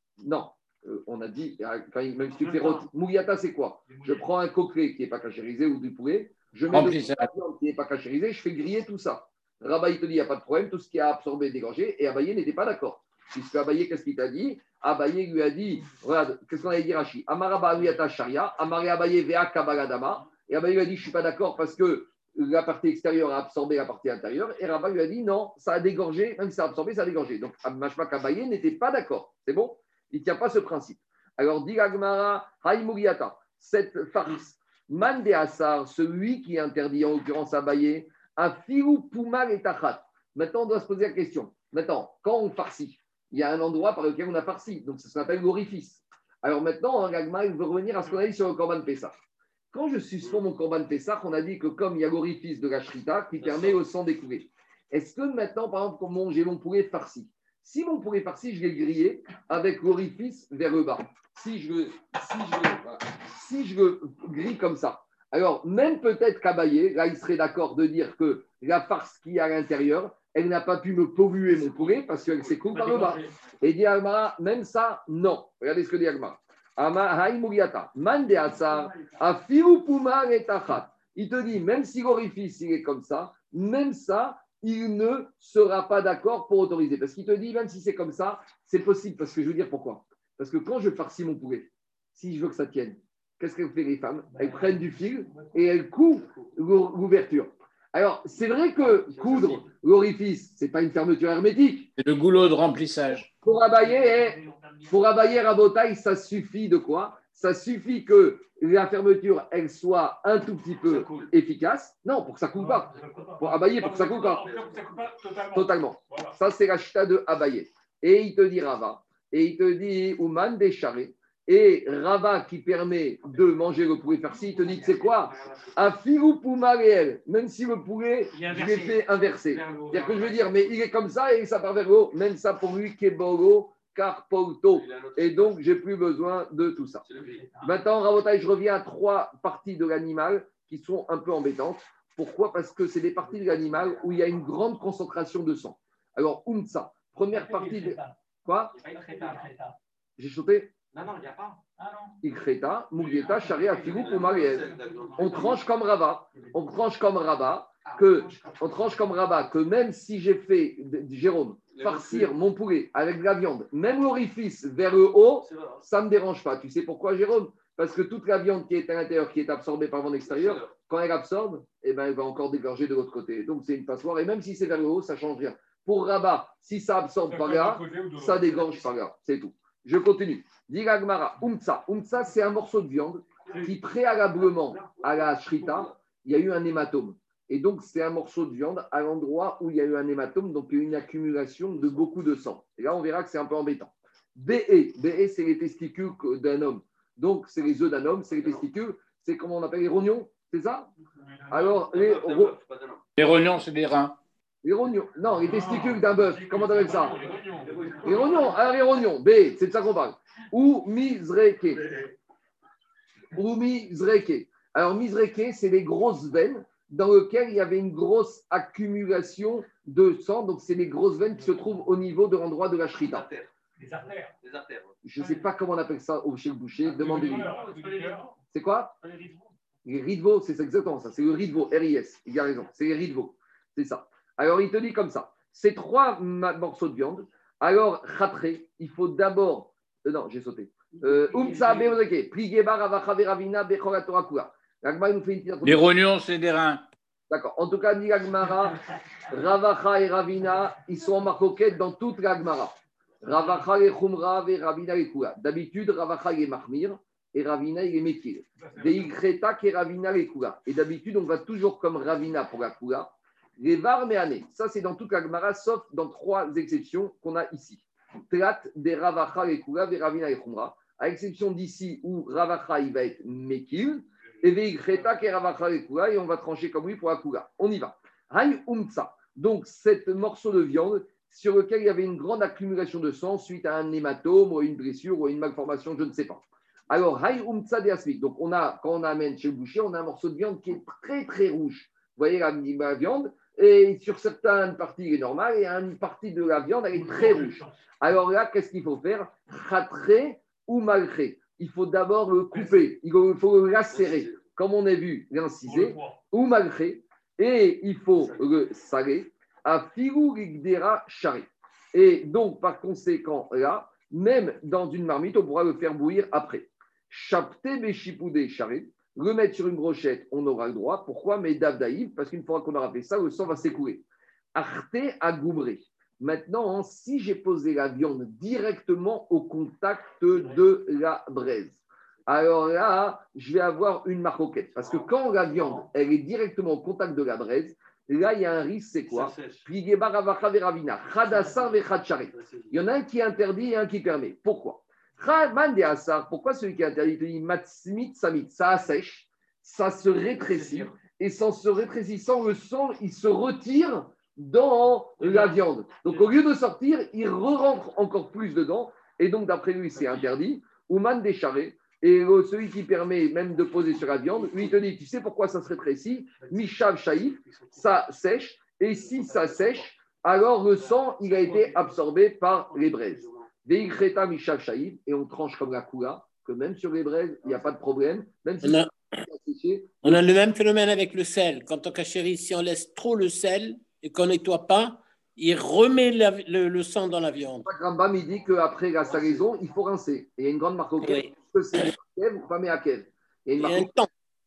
Non. Euh, on a dit, quand il- même si tu fais rôti, c'est quoi Je prends un coquelet qui n'est pas cachérisé ou du poulet, je mets la viande qui n'est pas cachérisée, je fais griller tout ça. Rabat, il te dit, il n'y a pas de problème, tout ce qui a absorbé est dégorgé, et Abaye n'était pas d'accord. Puisque Abaye, qu'est-ce qu'il t'a dit? Abaye lui a dit, regarde, qu'est-ce qu'on avait dit Rachi Amaraba Uyata Sharia, Amare Abaye Vea Kabagadama, et Abaye lui a dit, je ne suis pas d'accord parce que la partie extérieure a absorbé la partie intérieure, et Rabat lui a dit, non, ça a dégorgé, même si ça a absorbé, ça a dégorgé. Donc, Mashmak Abaye n'était pas d'accord. C'est bon? Il ne tient pas ce principe. Alors, dit Agmara, Haïmouriata, cette farce, Man de Assar, celui qui interdit en l'occurrence Abaye, a fiou poumal et tachat. Maintenant, on doit se poser la question. Maintenant, quand on farcit, il y a un endroit par lequel on a farci, donc ça s'appelle l'orifice. Alors maintenant, Agmara, il veut revenir à ce qu'on a dit sur le Corban Pessah. Quand je suspends mon Corban Pessah, on a dit que comme il y a l'orifice de la shrita qui permet au sang d'écouler. Est-ce que maintenant, par exemple, comme j'ai mon poulet farci, si mon poulet farci, je l'ai grillé avec l'orifice vers le bas, si je, si, je, si je le grille comme ça, Alors, même peut-être qu'Abaye, là, il serait d'accord de dire que la farce qui est à l'intérieur, elle n'a pas pu me polluer mon poulet parce qu'elle s'écoule par le bas. Et dit même ça, non. Regardez ce que dit Agmara. Il te dit, même si l'orifice il est comme ça, même ça, il ne sera pas d'accord pour autoriser. Parce qu'il te dit, même si c'est comme ça, c'est possible. Parce que je veux dire pourquoi. Parce que quand je farcis mon poulet, si je veux que ça tienne, qu'est-ce qu'elles font les femmes? Elles prennent du fil et elles coupent l'ou- l'ouverture. Alors, c'est vrai que coudre l'orifice, ce n'est pas une fermeture hermétique. C'est le goulot de remplissage. Pour abailler, pour abailler à taille, ça suffit de quoi? Ça suffit que la fermeture, elle soit un tout petit peu efficace. Non, pour que ça coule pas. Pour abailler, pour que ça coule pas. Ça coupe pas totalement. Ça, c'est la chita de abailler. Et il te dit Rava. Et il te dit Ouman décharé. Et Rava qui permet de manger le poulet farci, il te dit, c'est quoi? Un filou pouma réel, même si le poulet, Il est je l'ai inversé. fait haut. C'est-à-dire que je veux dire, mais il est comme ça et ça part vers le haut, même ça pour lui, un autre- Et donc, j'ai plus besoin de tout ça. Maintenant, Rabotai, je reviens à trois parties de l'animal qui sont un peu embêtantes. Pourquoi? Parce que c'est des parties de l'animal où il y a une grande concentration de sang. Alors, Unsa, première partie de. Quoi? J'ai sauté? Non, non, il n'y a pas. Ah non. On tranche comme Rabat. On tranche comme Rabat. Que, on tranche comme Rabat que même si j'ai fait, Jérôme, farcir mon poulet avec de la viande, même l'orifice vers le haut, vrai. ça ne me dérange pas. Tu sais pourquoi, Jérôme? Parce que toute la viande qui est à l'intérieur, qui est absorbée par vent extérieur, quand elle absorbe, eh ben, elle va encore dégorger de l'autre côté. Donc, c'est une passoire. Et même si c'est vers le haut, ça ne change rien. Pour Rabat, si ça absorbe par là, ça dégorge par là. C'est tout. Je continue. Diragmara, Umtsa. Umtsa, c'est un morceau de viande qui, préalablement à la shrita, il y a eu un hématome. Et donc, c'est un morceau de viande à l'endroit où il y a eu un hématome, donc il y a eu une accumulation de beaucoup de sang. Et là, on verra que c'est un peu embêtant. BE, BE, c'est les testicules d'un homme. Donc, c'est les œufs d'un homme, c'est les testicules, c'est comment on appelle les rognons, c'est ça? Alors, les. Les rognons, c'est des reins. Les rognons, non, les testicules d'un bœuf, comment on appelle ça Les rognons. Alors les rognons, B, c'est de ça qu'on parle. Ou mizreke. Ou mizreke. Alors mizreke, c'est les grosses veines dans lesquelles il y avait une grosse accumulation de sang. Donc c'est les grosses veines qui se trouvent au niveau de l'endroit de la shrita. Les artères. Les artères. ouais. Je ne sais pas comment on appelle ça au chez le boucher, demandez-lui. C'est quoi pas les ridvo, c'est exactement ça. C'est le ridvo, R-I-S. Il a raison. C'est les ridvo. C'est ça. Alors, il te dit comme ça. Ces trois morceaux de viande. Alors, chatre, il faut d'abord. euh, non, j'ai sauté. Les rognons, c'est des reins. D'accord. En tout cas, dit Ravacha et Ravina, ils sont en marcoquette dans toute l'Agmara. Ravacha et Khumra et Ravina et Kula. D'habitude, Ravacha il est Mahmir et Ravina il est Mekil. Des Ikreta et Ravina et Kula. Et d'habitude, on va toujours comme Ravina pour la Kula. Les Var. Ça, c'est dans toute l'Agmara, sauf dans trois exceptions qu'on a ici. Tlat des Ravacha et Kula, des Ravina et Khumra. À l'exception d'ici où Ravacha il va être Mekil. Et Veikreta et Ravacha et Kula. Et on va trancher comme lui pour la Kula. On y va. Hay Umtsa. Donc, cet morceau de viande sur lequel il y avait une grande accumulation de sang suite à un hématome ou une blessure ou une malformation, je ne sais pas. Alors, Hay Umtsa de Asmik. Donc, on a, quand on amène chez le boucher, on a un morceau de viande qui est très, très rouge. Vous voyez la, la viande? Et sur certaines parties, il est normal et une partie de la viande, elle est très rouge. Alors là, qu'est-ce qu'il faut faire? Khatre ou malgré. Il faut d'abord le couper. Il faut le lacérer. Comme on a vu, l'inciser ou malgré, et il faut le saler à filou rigdera charé. Et donc, par conséquent, là, même dans une marmite, on pourra le faire bouillir après. Chapté béchipoudé charé, le mettre sur une brochette, on aura le droit. Pourquoi? Mais davdaïv, parce qu'une fois qu'on aura fait ça, le sang va s'écouler. Arte à goubré. Maintenant, hein, si j'ai posé la viande directement au contact de la braise, alors là, je vais avoir une marcoquette. Parce que quand la viande, elle est directement au contact de la braise, là, il y a un risque, c'est quoi? Il y en a un qui interdit et un qui permet. Pourquoi? Pourquoi celui qui est interdit Il te dit Matsmit Samit, ça assèche, ça se rétrécit, et sans se rétrécissant, le sang, il se retire dans la viande. Donc au lieu de sortir, il re-rentre encore plus dedans, et donc d'après lui, c'est interdit. Ouman décharé, Et celui qui permet même de poser sur la viande, lui, il te dit, tu sais pourquoi ça se rétrécit? Mishav Shaïf, ça sèche. Et si ça sèche, alors le sang, il a été absorbé par les braises. Et on tranche comme la coula, que même sur les braises, il n'y a pas de problème. Même si On a, on le même phénomène avec le sel. Quand on cachérise, si on laisse trop le sel et qu'on nettoie pas, il remet la- le, le sang dans la viande. Rambam, il dit qu'après la salaison, il faut rincer. Et il y a une grande marque Oui. que c'est ou pas Meakev. Il y a une Il y a un temps.